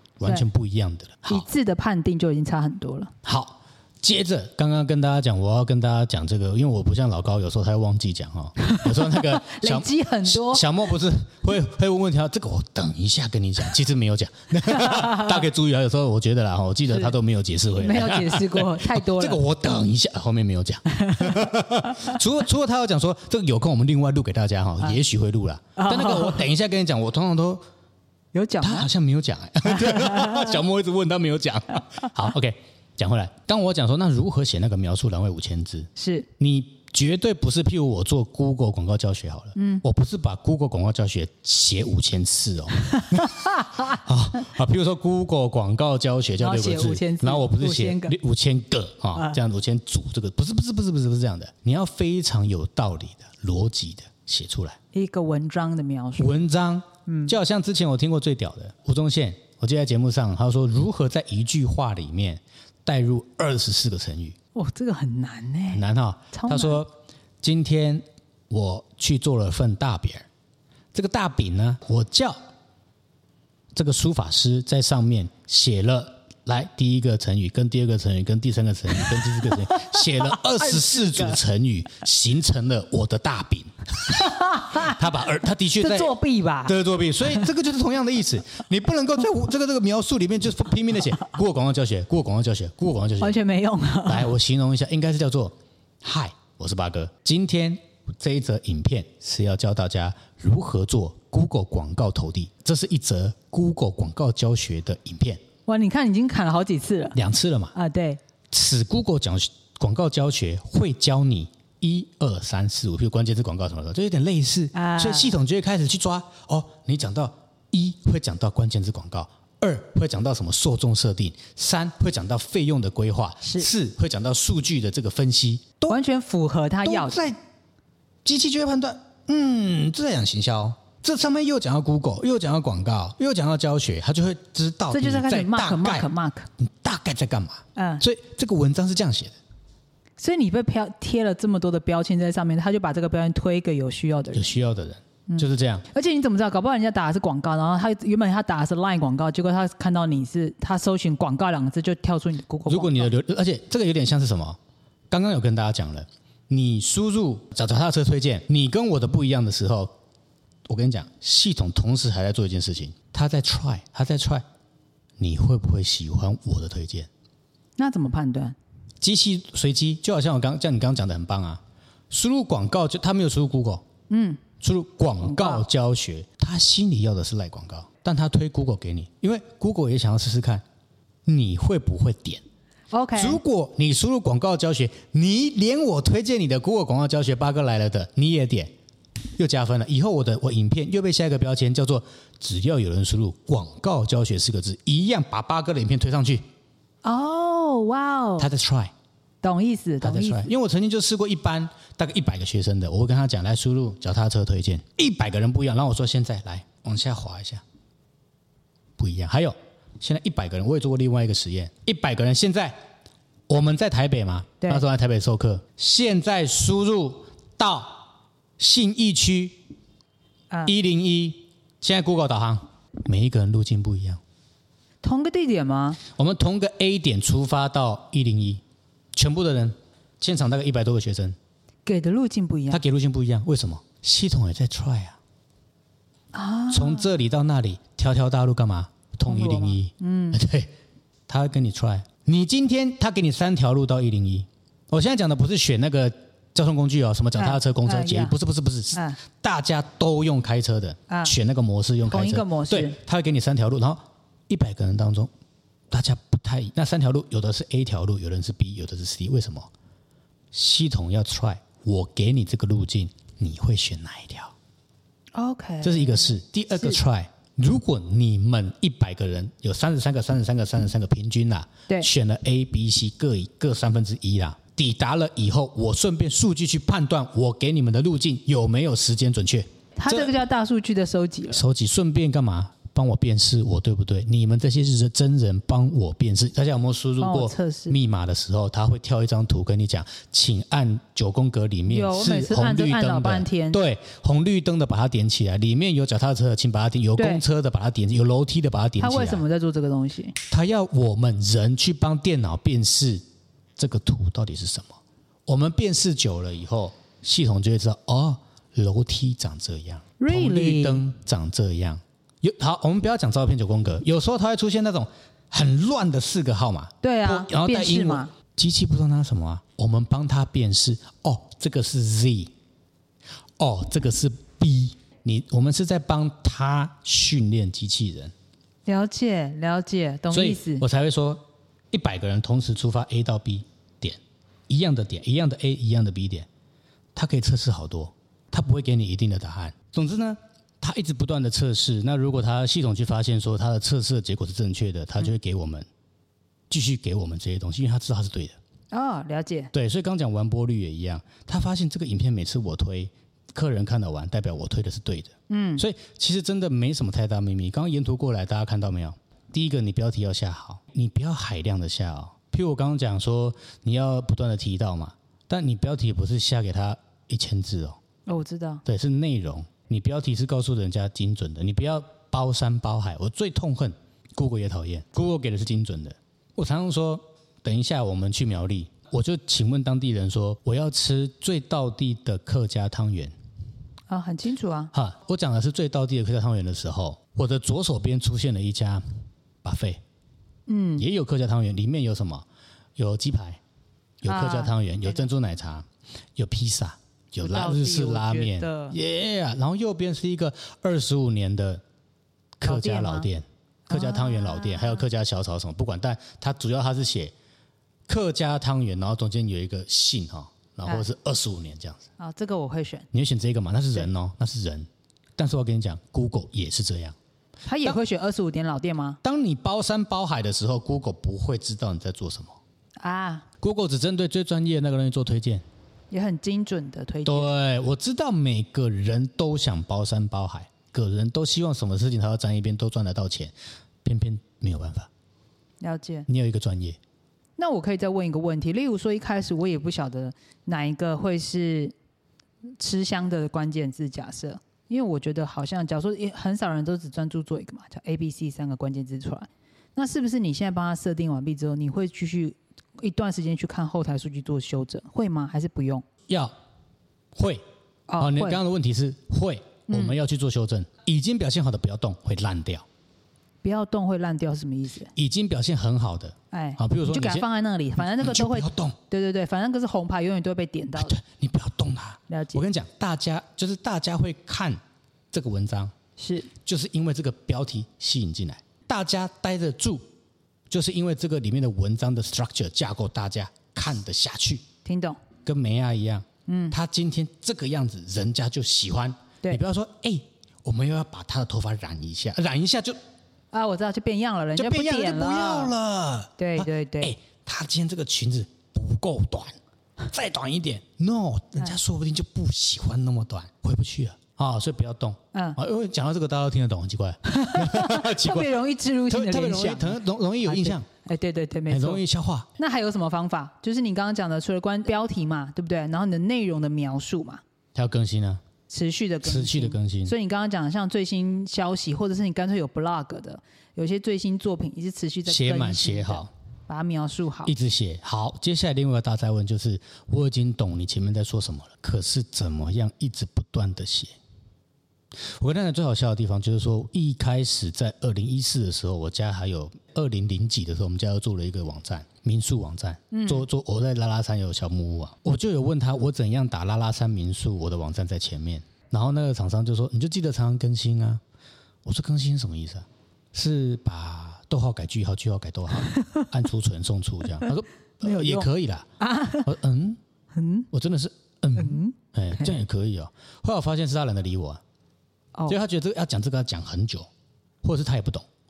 完全不一样的了。你好，字的判定就已经差很多了，好，接着刚刚跟大家讲，我要跟大家讲这个，因为我不像老高，有时候他会忘记讲 哦，有时候那个累小积很多，小莫不是会会问问题啊？这个我等一下跟你讲，其实没 有讲，大家可以注意啊。有时候我觉得啦，我记得他都没有解释回来，没有解 释过，太多这个了，我等一 下，后面没有讲。除了除了他有讲说这个有空我们另外录给大家啊哈，也许会录啦。但那个我等一下跟你讲，我通常都有讲他吗好像没有讲 哎、对小莫一直问他没有讲。好，OK，讲回来，当我讲说那如何写那个描述栏位五千字，是你绝对不是，譬如我做 Google 广告教学好了，嗯，我不是把 Google 广告教学写五千次 哦，啊，譬如说 Google 广告教学教然后六个写5000字，字然后我不是写5000个六五千个啊，这样子五千组这个不是不是不是不是不是这样的，你要非常有道理的、逻辑的写出 来。一个文章的描述，文章，嗯就好像之前我听过最屌的吴宗宪，我记得在节目上他说如何在一句话里面带入二十四个成语，哇，哦这个很难呢、很难哈、超他难说今天我去做了份大饼儿，这个大饼呢，我叫这个书法师在上面写了。来，第一个成语跟第二个成语跟第三个成语跟第四个成语，写了二十四组成 语，形成了我的大饼。他把二，他的确这在作弊吧？对作弊，所以这个就是同样的意思。你不能够在这个这个描述里面就是拼命的写 Google 广告教学，Google 广告教学，Google 广告教完学。全没用啊！来，我形容一下，应该是叫做“嗨，我是八哥”。今天这一则影片是要教大家如何做 Google 广告投递，这是一则 Google 广告教学的影片，哇，你看已经砍了好几次了两次了嘛。啊！对，此 Google 讲广告教学会教你一二三四五，譬如关键字广告什么的，就有点类似，啊所以系统就会开始去抓哦。你讲到一会讲到关键字广告，二会讲到什么受众设定，三会讲到费用的规划，是四会讲到数据的这个分析，完全符合他哎都要的，在机器就会判断，嗯，这在讲行销。这上面又讲到 Google，又讲到广告，又讲到教学，他就会知道这就是你开在始 mark 大概 mark mark。你大概在干嘛。嗯所以这个文章是这样写的。所以你被标贴了这么多的标签在上面，他就把这个标签推给有需要的人有。需要的人，嗯就是这样。而且你怎么知道？搞不好人家打的是广告，然后他原本他打的是 LINE 广告，结果他看到你是他搜寻“广告”两个字，就跳出你的 Google 广告。如果你的流，而且这个有点像是什么？刚刚有跟大家讲了，你输入找脚踏车推荐，你跟我的不一样的时候，我跟你讲，系统同时还在做一件事情，他在 try，他在 try，你会不会喜欢我的推荐？那怎么判断？机器随机，就好像我刚像你刚刚讲的很棒啊，输入广告就他没有输入 Google，嗯，输入广告教学，他心里要的是赖广告，但他推 Google 给你，因为 Google 也想要试试看你会不会点。 OK，如果你输入广告教学，你连我推荐你的 Google 广告教学八哥来了的，你也点，又加分了。以后我的我影片又被下一个标签叫做“只要有人输入广告教学”四个字，一样把八哥的影片推上去。哦，哇哦，他在 try，懂意思，他懂在意思 try，，因为我曾经就试过一班大概一百个学生的，我会跟他讲来输入脚踏车推荐，一百个人不一样。然后我说现在来往下滑一下，不一样。还有现在一百个人，我也做过另外一个实验，一百个人现在我们在台北嘛，对那时候在台北授课，现在输入到信义区啊一零一，现在 Google 导航，每一个人路径不一样。同个地点吗？我们同个 A 点出发到一零一，全部的人，现场大概一百多个学生，给的路径不一他样，给路线不一样，为什么？系统也在 try 啊，啊，从这里到那里，条条大路干嘛？通一通罗零马一，嗯， 对，他会跟你 try。你今天他给你三条路到一零一，我现在讲的不是选那个交通工具哦，什么脚踏车、嗯公车、嗯捷运，呀不是不是不是，是嗯大家都用开车的，嗯选那个模式用开车，同一个模式对，他会给你三条路，然后一百个人当中，大家不太一那三条路，有的是 A 条路，有的是 B，有的是 C，为什么？系统要 try，我给你这个路径，你会选哪一条？ OK，这是一个试。第二个 try，如果你们一百个人有三十三个、三十三个、三十三个平均啦，对选了 A、B、C 各一各三分之一啦，抵达了以后，我顺便数据去判断我给你们的路径有没有时间准确。他这个叫大数据的收集了。收集，顺便干嘛？帮我辨识我对不对？你们这些是真人帮我辨识，大家有没有输入帮我过测试密码的时候，他会跳一张图跟你讲，请按九宫格里面有我每是次红按都绿按老灯半的，天对，红绿灯的把它点起来，里面有脚踏车的请把它点，有对公车的把它点，有楼梯的把它点他起来。为什么在做这个东西？他要我们人去帮电脑辨识这个图到底是什么。我们辨识久了以后，系统就会知道哦，楼梯长这样 Really？红绿灯长这样。有好，我们不要讲照片九宫格，有时候它会出现那种很乱的四个号码，对啊然后带辨识英文嘛，机器不知道它什么啊，我们帮它辨识。哦，这个是 Z，哦，这个是 B。你我们是在帮它训练机器人。了解了解，懂所意以思。我才会说，一百个人同时出发 A 到 B 点，一样的点，一样的 A，一样的 B 点，它可以测试好多，它不会给你一定的答案。总之呢，它一直不断的测试。那如果它系统去发现说它的测试的结果是正确的，它就嗯会给我们、继续给我们这些东西，因为它知道它是对的。哦，了解，对，所以刚讲完播率也一样，他发现这个影片每次我推，客人看得完，代表我推的是对的。嗯，所以其实真的没什么太大秘密。刚刚沿途过来，大家看到没有？第一个，你标题要下好，你不要海量的下哦。譬如我刚刚讲说，你要不断的提到嘛，但你标题不是下给他一千字哦，哦，我知道，对，是内容。你标题是告诉人家精准的，你不要包山包海。我最痛恨 Google 也讨厌，Google 给的是精准的。我常常说，等一下我们去苗栗，我就请问当地人说，我要吃最道地的客家汤圆。啊，很清楚啊，哈，我讲的是最道地的客家汤圆的时候，我的左手边出现了一家 buffet，嗯，也有客家汤圆，里面有什么？有鸡排，有啊客家汤圆，有珍珠奶茶，有披萨，有拉不到地日式拉面我觉，得耶然后右边是一个二十五年的客家老老啊店，客家汤圆老店，还有客家小炒什么，不管，但它主要它是写客家汤圆，然后中间有一个姓哈，然后是二十五年这样子。啊，这个我会选，你会选这个嘛？那是人哦，那是人。但是我跟你讲，Google 也是这样。他也会选二十五点老店吗？当你包山包海的时候，Google 不会知道你在做什么。啊， Google 只针对最专业的那个人做推荐。也很精准的推荐，对，我知道每个人都想包山包海，个人都希望什么事情他要沾一边都赚得到钱，偏偏没有办法。了解。你有一个专业，那我可以再问一个问题，例如说一开始我也不晓得哪一个会是吃香的关键字假设，因为我觉得好像假如说也很少人都只专注做一个嘛，叫 A、B、C 三个关键字出来，那是不是你现在帮他设定完毕之后，你会继续一段时间去看后台数据做修整，会吗？还是不用？要会哦，你会嗯刚刚的问题是会，我们要去做修正。已经表现好的不要动，会烂掉；不要动会烂掉是什么意思？已经表现很好的，哎，好比如说你就你给它先放在那里，反正那个你就都会呃不要，动，对对对，反正那个是红牌，永远都会被点到哎，的对。你不要动啊它。了 解我跟你讲，大家就是大家会看这个文章，是就是因为这个标题吸引进来，大家待得住，就是因为这个里面的文章的 structure 架构，大家看得下去，听懂？跟梅亚一样，嗯，他今天这个样子，人家就喜欢。对你不要说，哎、我们又要把他的头发染一下，染一下就啊，我知道就变样了，人就家不变样了，点就不要了。对对对哎、他今天这个裙子不够 短，再短一点，no，人家说不定就不喜欢那么短，回不去了啊、所以不要动。嗯啊，因为讲到这个，大家都听得懂，很 奇怪，奇特怪，别容易植入特性别的特别联容易，想，特容容易有印象，哎，对对对，没很错容。易消化。那还有什么方法？就是你刚刚讲的，除了关标题嘛，对不对？然后你的内容的描述嘛，它要更新啊，持续的更新持续的更新。所以你刚刚讲的像最新消息，或者是你干脆有 blog 的，有些最新作品也是持续在写满更新的写好，嗯把它描述好一。直写好。接下来另外一个大灾问就是，我已经懂你前面在说什么了，可是怎么样一直不断的写？我跟大家最好笑的地方就是说，一开始在二零一四的时候，我家还有二零零几的时候，我们家又做了一个网站，民宿网站，做做我在拉拉山有小木屋啊，我就有问他我怎样打拉拉山民宿，我的网站在前面，然后那个厂商就说你就记得常常更新啊，我说更新是什么意思啊？是把逗号改句号，句号改逗号， 按储存送出这样。他说没有呃也用啊可以啦。我说嗯嗯，我真的是嗯哎，这样也可以哦。后来我发现是他懒得理我、啊，哦所以他觉得这个要讲这个要讲很久，或者是他也不懂，